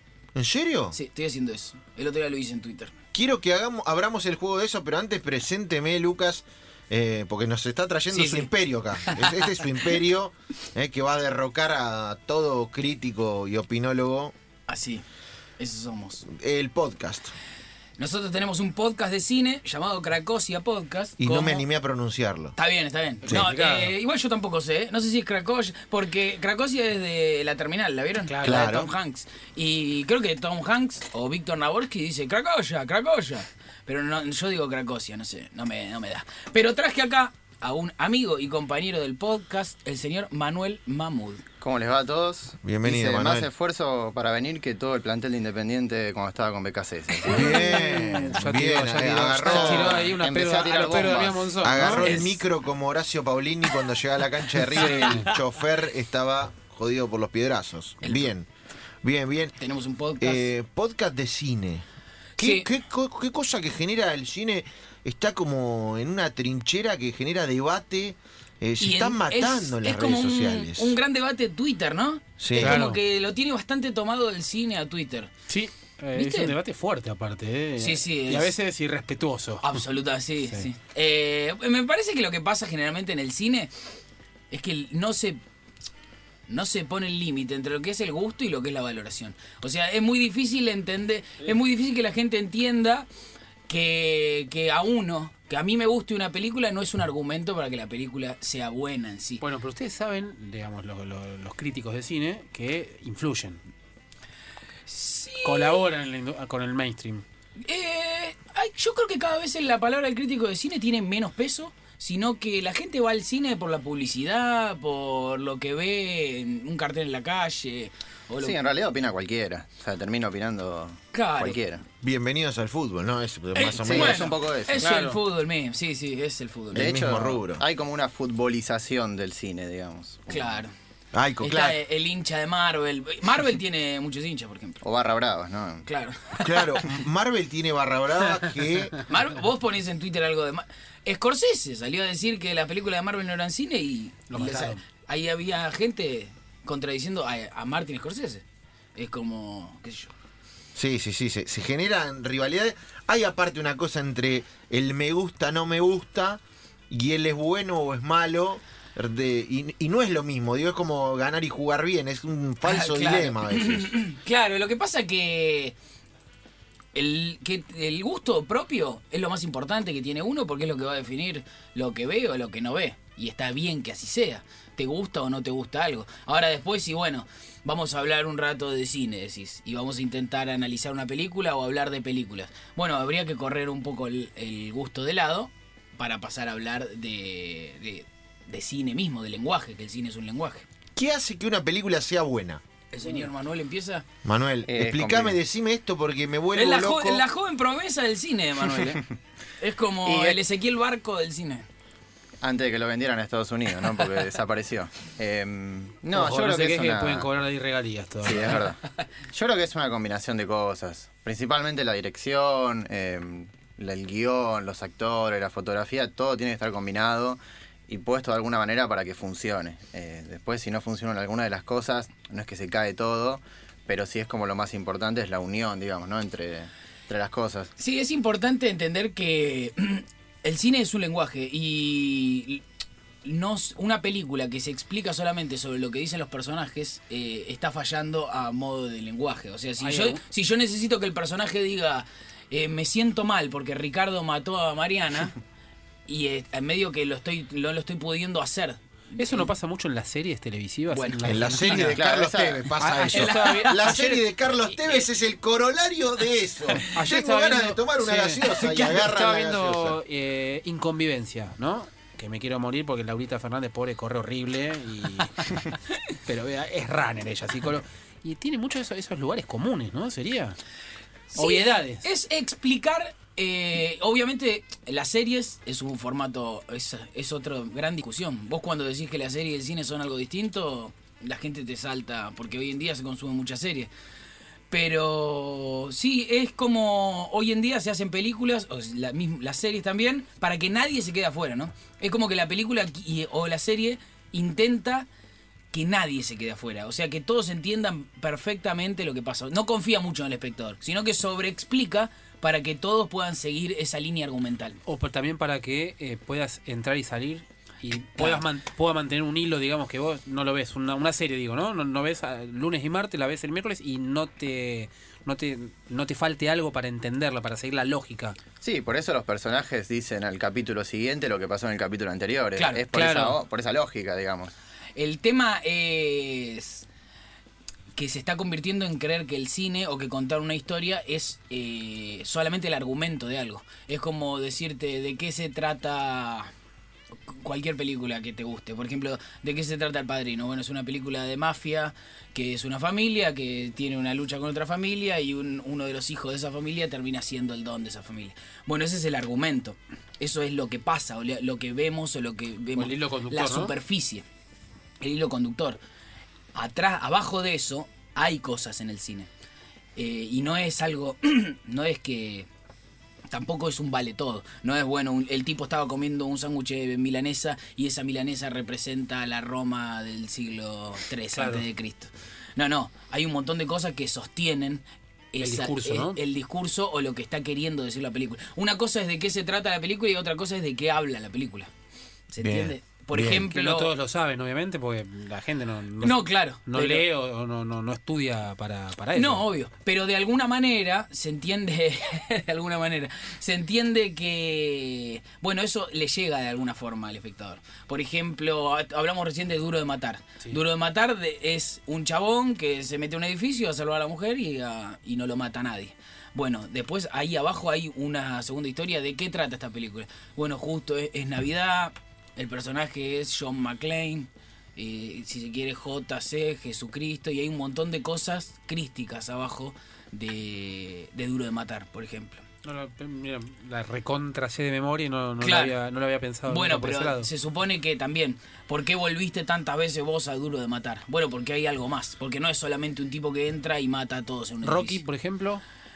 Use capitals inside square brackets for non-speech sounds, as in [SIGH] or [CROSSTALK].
¿En serio? Sí, estoy haciendo eso. El otro día lo hice en Twitter. Quiero que hagamos, abramos el juego de eso, pero antes presénteme, Lucas, eh, porque nos está trayendo Sí, su sí. imperio [LAUGHS] acá. Es- Este es su imperio eh, que va a derrocar a todo crítico y opinólogo Así. Eso somos. el podcast. Nosotros tenemos un podcast de cine llamado Cracosia Podcast. Y no como- me animé a [LAUGHS] pronunciarlo. Está bien, está bien. Sí. No, Claro. eh, igual yo tampoco sé. ¿eh? No sé si es Cracosia, porque Cracosia es de la terminal, ¿la vieron? Claro. La de Claro. Tom Hanks. Y creo que Tom Hanks o Víctor Naborski dice Cracosia, Cracosia. Pero no, yo digo Cracosia, no sé, no me, no me da. Pero traje acá a un amigo y compañero del podcast, el señor Manuel Mahmoud. ¿Cómo les va a todos? Bienvenido, Hice Manuel. más esfuerzo para venir que todo el plantel de Independiente cuando estaba con BKC. Bien, Ya tiró, bien, ya eh, tiró, ya agarró. tiró ahí una Empezó pero a a, tirar los perros de bombas. Damián Monzón. ¿no? Agarró Es- el micro como Horacio Paulini cuando llegaba a la cancha [LAUGHS] de River y el chofer estaba jodido por los piedrazos. El- Bien, bien, bien. Tenemos un podcast. Eh, podcast de cine. ¿Qué, Sí. qué co- qué cosa que genera el cine está como en una trinchera que genera debate? Eh, se Y están en- matando en las redes un, sociales. un gran debate de Twitter, ¿no? Sí. Es Claro. como que lo tiene bastante tomado el cine a Twitter. Sí, eh, ¿Viste? es un debate fuerte aparte. eh. Sí, sí, Y a es- veces irrespetuoso. Absoluta, sí, sí. Sí. Eh, me parece que lo que pasa generalmente en el cine es que no se no se pone el límite entre lo que es el gusto y lo que es la valoración. O sea, es muy difícil entender, es muy difícil que la gente entienda que, que a uno, que a mí me guste una película, no es un argumento para que la película sea buena en sí. Bueno, pero ustedes saben, digamos, lo- lo- los críticos de cine que influyen. Colaboran en la indu- con el mainstream. Eh, ay, yo creo que cada vez en la palabra del crítico de cine tiene menos peso, sino que la gente va al cine por la publicidad, por lo que ve en un cartel en la calle. O lo Sí, en realidad opina cualquiera. O sea, termina opinando Claro. cualquiera. Bienvenidos al fútbol, ¿no? Es Eh, más o sí, menos. bueno, es un poco eso, Eh, Es claro. el fútbol mismo, sí, sí, es el fútbol. El De hecho, mismo rubro. hay como una futbolización del cine, digamos. Claro. Ay, con- Está claro, el, el hincha de Marvel. Marvel [LAUGHS] tiene muchos hinchas, por ejemplo. O barra bravas, ¿no? Claro. claro, Marvel tiene barra brava [LAUGHS] que Mar- vos ponés en Twitter algo de... Mar- Scorsese salió a decir que las películas de Marvel no eran cine y... Lo y mataron. esa- ahí había gente contradiciendo a, a Martin Scorsese. Es como... qué sé yo. Sí, sí, sí, se, se generan rivalidades. Hay aparte una cosa entre el me gusta, no me gusta, y él es bueno o es malo, de- y, y no es lo mismo, digo, es como ganar y jugar bien, es [LAUGHS] un falso Ah, [LAUGHS] claro. dilema a [CLEARS THROAT] veces. [CLEARS THROAT] Claro, lo que pasa que... El, que el gusto propio es lo más importante que tiene uno porque es lo que va a definir lo que ve o lo que no ve. Y está bien que así sea. Te gusta o no te gusta algo. Ahora después, si bueno, vamos a hablar un rato de cine, decís. Y vamos a intentar analizar una película o hablar de películas. Bueno, habría que correr un poco el, el gusto de lado para pasar a hablar de, de, de cine mismo, de lenguaje, que el cine es un lenguaje. ¿Qué hace que una película sea buena? El señor Manuel empieza... Manuel, Eh, explícame, compli- decime esto porque me vuelvo Es la, jo- loco. es la joven promesa del cine de Manuel. ¿eh? es como Y el es- Ezequiel Barco del cine. Antes de que lo vendieran a Estados Unidos, [LAUGHS] ¿no? Porque desapareció. Em, no, Ojo, yo creo se que es quejen, una... pueden cobrar ahí regalías Sí, todavía. es verdad. [LAUGHS] Yo creo que es una combinación de cosas. Principalmente la dirección, eh, la- el guión, los actores, la fotografía, todo tiene que estar combinado y puesto de alguna manera para que funcione. Eh, después, si no funcionan alguna de las cosas, no es que se cae todo, pero sí es como lo más importante, es la unión, digamos, ¿no? Entre, entre las cosas. Sí, es importante entender que [CLEARS THROAT] el cine es un lenguaje y no s- una película que se explica solamente sobre lo que dicen los personajes eh, está fallando a modo de lenguaje. O sea, si ¿Hay yo, algún? si yo necesito que el personaje diga eh, me siento mal porque Ricardo mató a Mariana y eh, medio que lo estoy, no lo estoy pudiendo hacer. Eso no pasa mucho en las series televisivas. Bueno, En la serie de Claro, Carlos esa- Tevez pasa Ah, eso. yo estaba vi- La ayer- serie de Carlos Tevez es el corolario de eso. Tengo estaba ganas viendo- de tomar una sí. [LAUGHS] gaseosa y Claro, agarra Estaba la viendo gaseosa. eh, Inconvivencia, ¿no? Que me quiero morir porque Laurita Fernández, pobre, corre horrible. [LAUGHS] Y... Pero vea, es runner ella, psicólogo. Y tiene muchos de esos, esos lugares comunes, ¿no? Sería. Sí, Obviedades. Es explicar. eh, obviamente, las series es un formato. Es, es otra gran discusión. Vos, cuando decís que la serie y el cine son algo distinto, la gente te salta. Porque hoy en día se consumen muchas series. Pero sí, es como hoy en día se hacen películas, o la mis- las series también, para que nadie se quede afuera, ¿no? Es como que la película qui- o la serie intenta que nadie se quede afuera. O sea, que todos entiendan perfectamente lo que pasó. No confía mucho en el espectador, sino que sobreexplica para que todos puedan seguir esa línea argumental. O por- también para que eh, puedas entrar y salir y puedas man- pueda mantener un hilo, digamos, que vos no lo ves, una, una serie, digo, ¿no? ¿no? no ves ah, lunes y martes, la ves el miércoles y no te, no te no te falte algo para entenderla, para seguir la lógica. Sí, por eso los personajes dicen al capítulo siguiente lo que pasó en el capítulo anterior. Claro, es por, claro. esa, por esa lógica, digamos. El tema es que se está convirtiendo en creer que el cine o que contar una historia es eh, solamente el argumento de algo. Es como decirte de qué se trata cu- cualquier película que te guste. Por ejemplo, ¿de qué se trata El Padrino? Bueno, es una película de mafia, que es una familia, que tiene una lucha con otra familia y un- uno de los hijos de esa familia termina siendo el don de esa familia. Bueno, ese es el argumento. Eso es lo que pasa, o le- lo que vemos o lo que vemos. el hilo conductor, la ¿no? superficie, el hilo conductor. Atrás, abajo de eso, hay cosas en el cine. Eh, y no es algo, [CLEARS THROAT] no es que tampoco es un vale todo. No es bueno, un- el tipo estaba comiendo un sándwich de milanesa y esa milanesa representa la Roma del siglo III Claro. antes de Cristo. No, no, hay un montón de cosas que sostienen El esa- discurso, el- ¿no? el discurso o lo que está queriendo decir la película. Una cosa es de qué se trata la película y otra cosa es de qué habla la película. ¿Se Bien, entiende? Por bien. Que ejemplo, no todos lo saben, obviamente, porque la gente no... No, No, claro, No pero- lee o o no, no, no estudia para, para eso. No, obvio. Pero de alguna manera se entiende. [LAUGHS] de alguna manera. Se entiende que. Bueno, eso le llega de alguna forma al espectador. Por ejemplo, ha- hablamos recién de Duro de Matar. Duro de Matar de- es un chabón que se mete a un edificio a salvar a la mujer y, a- y no lo mata a nadie. Bueno, después ahí abajo hay una segunda historia de qué trata esta película. Bueno, justo es, es Navidad, el personaje es John McClane, eh, si se quiere JC, Jesucristo, y hay un montón de cosas crísticas abajo de, de Duro de Matar, por ejemplo. No, no, mira, la recontra sé de memoria y no, no, Claro. lo, había, no lo había pensado. Bueno, nunca por ese pero lado. se supone que también, ¿por qué volviste tantas veces vos a Duro de Matar? Bueno, porque hay algo más, porque no es solamente un tipo que entra y mata a todos en un Rocky, edificio. por ejemplo.